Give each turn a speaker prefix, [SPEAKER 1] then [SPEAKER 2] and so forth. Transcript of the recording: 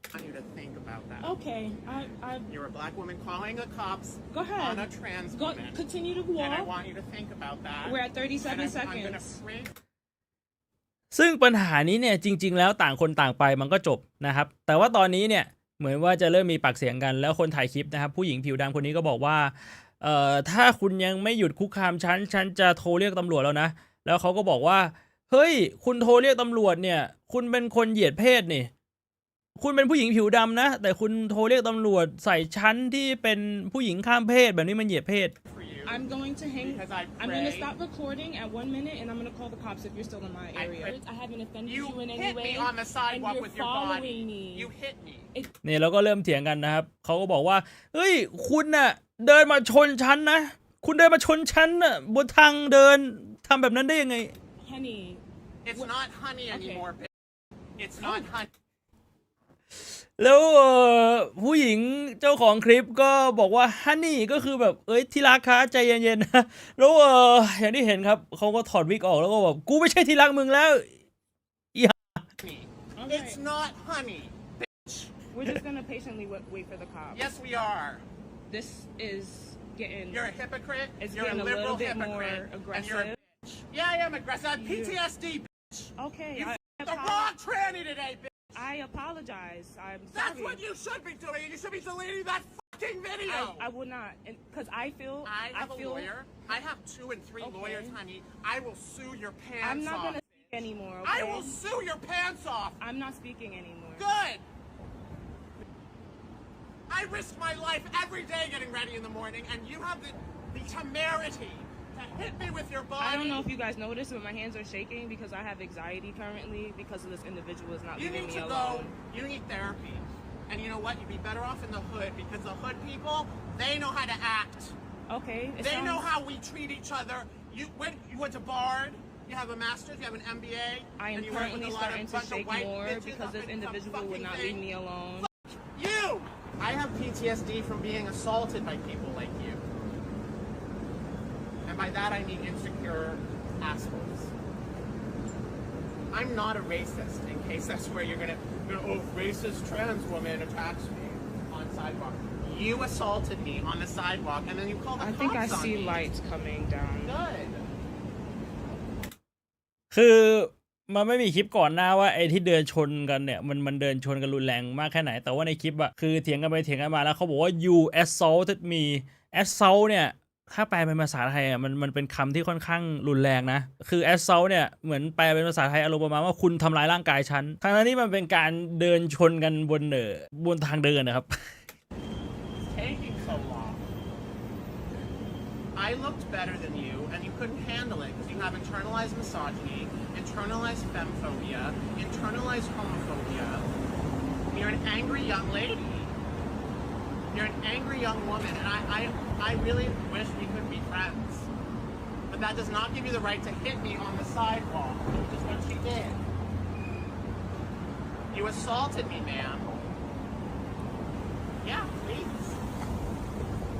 [SPEAKER 1] want you to think about that.
[SPEAKER 2] Okay, I I
[SPEAKER 1] You're a black woman calling the cops
[SPEAKER 2] go ahead.
[SPEAKER 1] on a trans
[SPEAKER 2] Go
[SPEAKER 1] woman,
[SPEAKER 2] continue to
[SPEAKER 1] and I
[SPEAKER 2] walk.
[SPEAKER 1] want you to think about that.
[SPEAKER 2] We're at 37
[SPEAKER 1] and I'm, I'm gonna
[SPEAKER 2] seconds.
[SPEAKER 1] break
[SPEAKER 3] ซึ่งปัญหานี้เนี่ยจริง ๆ แล้วต่างคนต่างไปมันก็จบนะครับ แต่ว่าตอนนี้เนี่ยเหมือนว่าจะเริ่มมีปากเสียงกันแล้วคนถ่ายคลิปนะครับ ผู้หญิงผิวดำคนนี้ก็บอกว่า เอ่อถ้าคุณยังไม่หยุดคุกคามฉันฉันจะโทรเรียกตำรวจแล้วนะ แล้วเขาก็บอกว่าเฮ้ย คุณโทรเรียกตำรวจเนี่ย คุณเป็นคนเหยียดเพศนี่ คุณเป็นผู้หญิงผิวดำนะ แต่คุณโทรเรียกตำรวจใส่ชั้นที่เป็นผู้หญิงข้ามเพศแบบนี้มันเหยียดเพศ
[SPEAKER 1] for you.
[SPEAKER 2] I'm going to hang.
[SPEAKER 1] Because I
[SPEAKER 2] I'm going to
[SPEAKER 1] pray-
[SPEAKER 2] stop recording at one minute, and I'm going to call the cops if you're still in my
[SPEAKER 1] I
[SPEAKER 2] area.
[SPEAKER 1] pray-
[SPEAKER 2] I, haven't offended
[SPEAKER 1] You
[SPEAKER 2] you, in any
[SPEAKER 1] hit
[SPEAKER 2] way,
[SPEAKER 1] me on the
[SPEAKER 2] and
[SPEAKER 1] sidewalk
[SPEAKER 2] you're
[SPEAKER 1] with your
[SPEAKER 2] following
[SPEAKER 1] body.
[SPEAKER 2] me.
[SPEAKER 1] You hit me.
[SPEAKER 3] เนี่ยแล้วก็เริ่มเถียงกันนะครับ เขาก็บอกว่า เฮ้ย คุณน่ะ เดินมาชนฉันนะ คุณเดินมาชนฉันน่ะบนทางเดินทำแบบนั้นได้ยังไง
[SPEAKER 2] Honey,
[SPEAKER 1] It's
[SPEAKER 2] What-
[SPEAKER 1] not honey
[SPEAKER 2] Okay.
[SPEAKER 1] anymore. bitch. It's not honey.
[SPEAKER 3] แล้วเอ่อผู้หญิงเจ้าของคลิปก็บอกว่าฮันนี่ก็คือแบบเอ้ยที่รักคะใจเย็นๆนะแล้วเอออย่างที่เห็นครับเขาก็ถอดวิกออกแล้วก็แบบกูไม่ใช่ที่รักมึงแล้ว
[SPEAKER 1] Me.
[SPEAKER 2] Okay.
[SPEAKER 1] It's not honey.
[SPEAKER 2] we're just going to patiently wait, wait for the cops.
[SPEAKER 1] Yes, we are.
[SPEAKER 2] This is getting.
[SPEAKER 1] You're a hypocrite.
[SPEAKER 2] It's
[SPEAKER 1] you're
[SPEAKER 2] getting
[SPEAKER 1] a
[SPEAKER 2] a
[SPEAKER 1] liberal
[SPEAKER 2] little bit more
[SPEAKER 1] hypocrite. And you're a
[SPEAKER 2] aggressive.
[SPEAKER 1] bitch. Yeah, I am aggressive. I have PTSD. bitch.
[SPEAKER 2] Okay,
[SPEAKER 1] You
[SPEAKER 2] I,
[SPEAKER 1] f- the wrong tranny today, bitch.
[SPEAKER 2] I apologize. I'm
[SPEAKER 1] That's what you should be doing. You should be deleting that fucking video.
[SPEAKER 2] I, I will not, because I feel.
[SPEAKER 1] I have a
[SPEAKER 2] feel,
[SPEAKER 1] lawyer. I have two and three
[SPEAKER 2] Okay.
[SPEAKER 1] lawyers, honey. I will sue your pants
[SPEAKER 2] I'm not
[SPEAKER 1] off.
[SPEAKER 2] gonna speak anymore. Okay?
[SPEAKER 1] I will sue your pants off.
[SPEAKER 2] I'm not speaking anymore.
[SPEAKER 1] Good. I risk my life every day getting ready in the morning, and you have the, the temerity to hit me with your body.
[SPEAKER 2] I don't know if you guys noticed, but my hands are shaking because I have anxiety currently because of this individual is not
[SPEAKER 1] You
[SPEAKER 2] leaving
[SPEAKER 1] need
[SPEAKER 2] me
[SPEAKER 1] to
[SPEAKER 2] alone.
[SPEAKER 1] go. You need therapy. And you know what? You'd be better off in the hood because the hood people, they know how to act.
[SPEAKER 2] Okay.
[SPEAKER 1] They know how we treat each other. You went. You went to Bard. You have a master's. You have an MBA.
[SPEAKER 2] I am
[SPEAKER 1] and you
[SPEAKER 2] currently starting to shake more because this individual would not leave me alone.
[SPEAKER 1] You! I have PTSD from being assaulted by people like you. And by that I mean insecure assholes. I'm not a racist, in case that's where you're gonna, you know, oh, racist trans woman attacks me on sidewalk. You assaulted me on the sidewalk, and then you called the
[SPEAKER 2] I think I
[SPEAKER 1] on
[SPEAKER 2] see
[SPEAKER 1] me.
[SPEAKER 2] lights coming down.
[SPEAKER 1] Good.
[SPEAKER 3] คือ มันไม่มีคลิปก่อนหน้าว่าไอ้ที่เดินชนกันเนี่ยมันมันเดินชนกันรุนแรงมากแค่ไหน แต่ว่าในคลิปอะคือเถียงกันไปเถียงกันมาแล้วเขาบอกว่า you assaulted me assault เนี่ยถ้าแปลเป็นภาษาไทยอะมันมันเป็นคำที่ค่อนข้างรุนแรงนะ คือ assault เนี่ยเหมือนแปลเป็นภาษาไทยอารมณ์ประมาณว่าคุณทำร้ายร่างกายฉันทั้งนั้มันเป็นการเดินชนกันบนเออบนทางเดินนะครับ
[SPEAKER 1] taking so long? I looked better than you couldn't handle it because you have internalized misogyny, internalized femphobia, internalized homophobia. You're an angry young lady. You're an angry young woman, and I, I, I really wish we could be friends. But that does not give you the right to hit me on the sidewalk, which is what she did. You assaulted me, ma'am.